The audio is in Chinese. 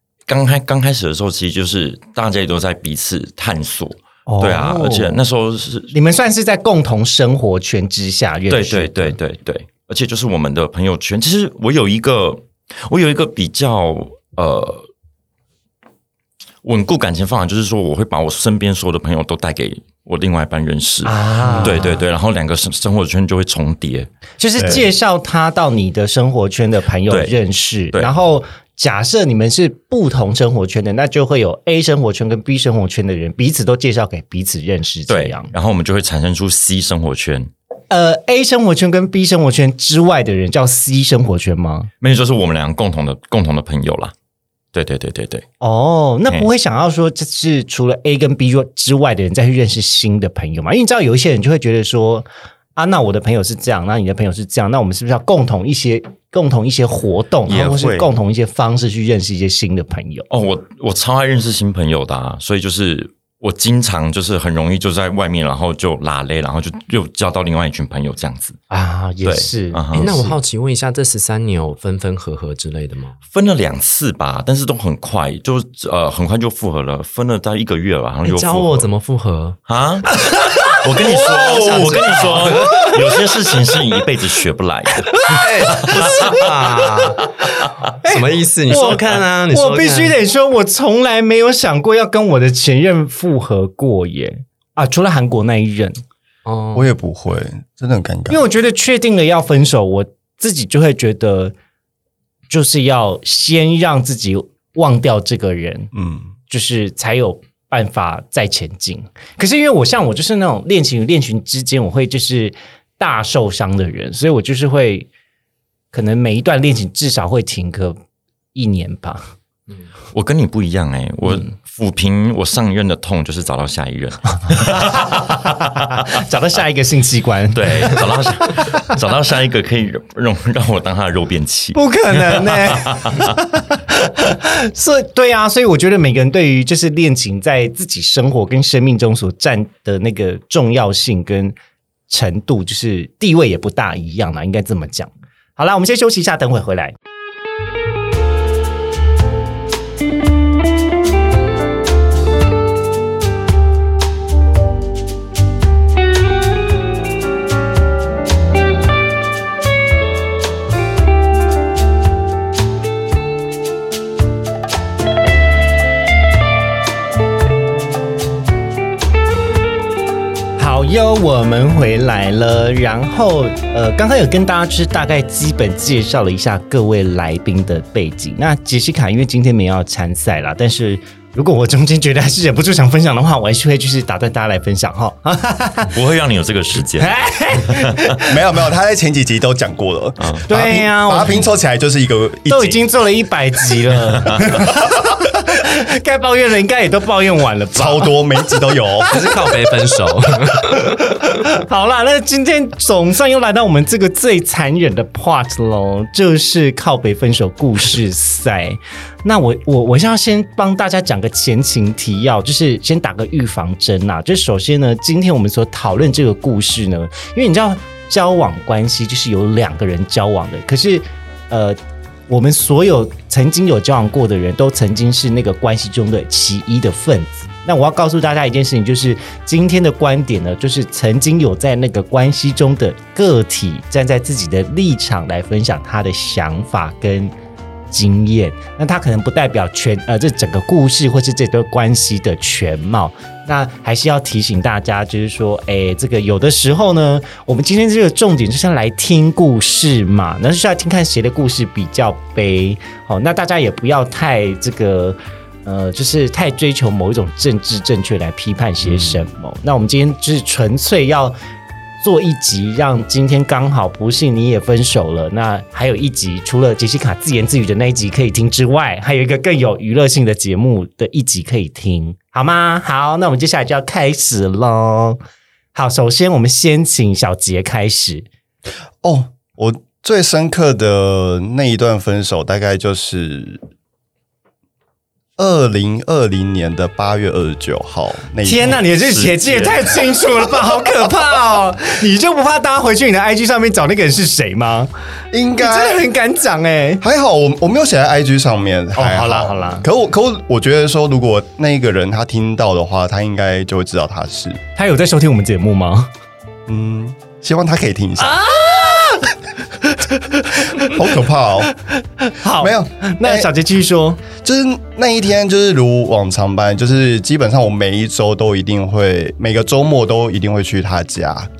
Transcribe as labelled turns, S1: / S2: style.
S1: 刚开刚开始的时候，其实就是大家也都在彼此探索。对啊，
S2: 哦
S1: 而且那时候是
S2: 你们算是在共同生活圈之下认
S1: 对
S2: 识
S1: 对对对对，而且就是我们的朋友圈，其实我有一个，我有一个比较呃稳固感情方法，就是说我会把我身边所有的朋友都带给我另外一半认识。
S2: 啊，
S1: 对对，对，然后两个生生活圈就会重叠，
S2: 就是介绍他到你的生活圈的朋友
S1: 对
S2: 认识，
S1: 对
S2: 然后假设你们是不同生活圈的，那就会有 A 生活圈跟 B 生活圈的人彼此都介绍给彼此认识，这
S1: 对
S2: 样，。
S1: 然后我们就会产生出 C 生活圈，
S2: 呃，A 生活圈跟 B 生活圈之外的人叫 C 生活圈吗？
S1: 那就是我们两个共同的共同的朋友啦。对对对对对，
S2: 哦，那
S1: 嘿
S2: 不会想要说，这是除了 A 跟 B 之外的人再去认识新的朋友嘛？因为你知道有一些人就会觉得说，啊，那我的朋友是这样，那你的朋友是这样，那我们是不是要共同一些共同一些活动，
S3: 也
S2: 然后或是
S3: 会
S2: 共同一些方式去认识一些新的朋友？
S1: 哦，我我超爱认识新朋友的、啊，所以就是我经常就是很容易就在外面，然后就拉勒，然后就又交到另外一群朋友这样子。
S2: 啊，也
S1: 对
S2: 是。
S1: 嗯哼
S4: 哎诶那我好奇问一下，这十三年有分分合合之类的吗？
S1: 分了两次吧，但是都很快，就呃很快就复合了，分了大概一个月吧，然后
S2: 哎
S4: 你
S1: 就
S4: 教我怎
S1: 么
S4: 么复合？
S1: 啊？ 我跟你说，我跟你说，有些事情是你一辈子学不来的。
S4: 啊， 什么意思？你说说看啊，你说
S2: 我必须得说，我从来没有想过要跟我的前任复合过耶。啊，除了韩国那一任，
S4: 哦
S3: 我也不会，真的很尴
S2: 因为
S3: 尬。
S2: 我觉得确定了要分手，我自己就会觉得，就是要先让自己忘掉这个人，
S3: 嗯，
S2: 就是才有办法再前进。可是因为我像我就是那种恋情与恋情之间，我会就是大受伤的人，所以我就是会可能每一段恋情至少会停个一年吧。
S1: 我跟你不一样哎、我
S2: 嗯
S1: 抚平我上一任的痛，就是找到下一任，
S2: 找到下一个性器官，
S1: 对，找到下找到下一个可以让让我当他的肉便器。
S2: 不可能呢、所以对啊，所以我觉得每个人对于就是恋情在自己生活跟生命中所占的那个重要性跟程度，就是地位也不大一样啦，应该这么讲。好啦，我们先休息一下，等会回来。好哟，我们回来了。然后，呃，刚刚有跟大家就是大概基本介绍了一下各位来宾的背景。那杰西卡因为今天没有要参赛啦，但是如果我中间觉得还是忍不住想分享的话，我还是会就是打断大家来分享哈。
S1: 不会让你有这个时间。
S2: 哎
S3: 没有没有，他在前几集都讲过了。
S2: 对呀、
S3: 把它
S2: 我
S3: 拼凑起来就是一个一集
S2: 都已经做了一百集了， 该抱怨的应该也都抱怨完了 吧？
S3: 超多，每一集都有哦。
S4: 可是靠北分手，
S2: 好啦，那今天总算又来到我们这个最残忍的 part 喽，就是靠北分手故事赛。那我我我是要先帮大家讲个前情提要，就是先打个预防针啦、就首先呢，今天我们所讨论这个故事呢，因为你知道交往关系就是有两个人交往的，可是呃。我们所有曾经有交往过的人都曾经是那个关系中的其一的分子。那我要告诉大家一件事情，就是今天的观点呢，就是曾经有在那个关系中的个体，站在自己的立场来分享他的想法跟经验。那他可能不代表全呃这整个故事或是这段关系的全貌。那还是要提醒大家，就是说，哎，这个有的时候呢，我们今天这个重点就是要来听故事嘛，那就是要听看谁的故事比较悲。好，那大家也不要太这个。呃，就是太追求某一种政治正确来批判些什么。那我们今天就是纯粹要做一集，让今天刚好不幸你也分手了。那还有一集，除了杰西卡自言自语的那一集可以听之外，还有一个更有娱乐性的节目的一集可以听，好吗？好，那我们接下来就要开始喽。好，首先我们先请小杰开始。
S3: 哦，我最深刻的那一段分手，大概就是二零二零年的八月二十九号那一天。
S2: 天呐，你的日期也记得太清楚了吧，好可怕哦！你就不怕大家回去你的 IG 上面找那个人是谁吗？
S3: 应
S2: 你 真
S3: 该
S2: 的很敢讲哎、
S3: 还好，我我没有写在 IG 上面。还
S2: 哦好啦好啦
S3: 可我可我我觉得说，如果那个人他听到的话，他应该就会知道他是。
S2: 他有在收听我们节目吗？
S3: 嗯，希望他可以听一下。
S2: 啊
S3: 好可怕哦！
S2: 好，
S3: 没有。
S2: 那小杰继续说，
S3: 就是那一天，就是如往常般，就是基本上我每一周都一定会，每个周末都一定会去他家。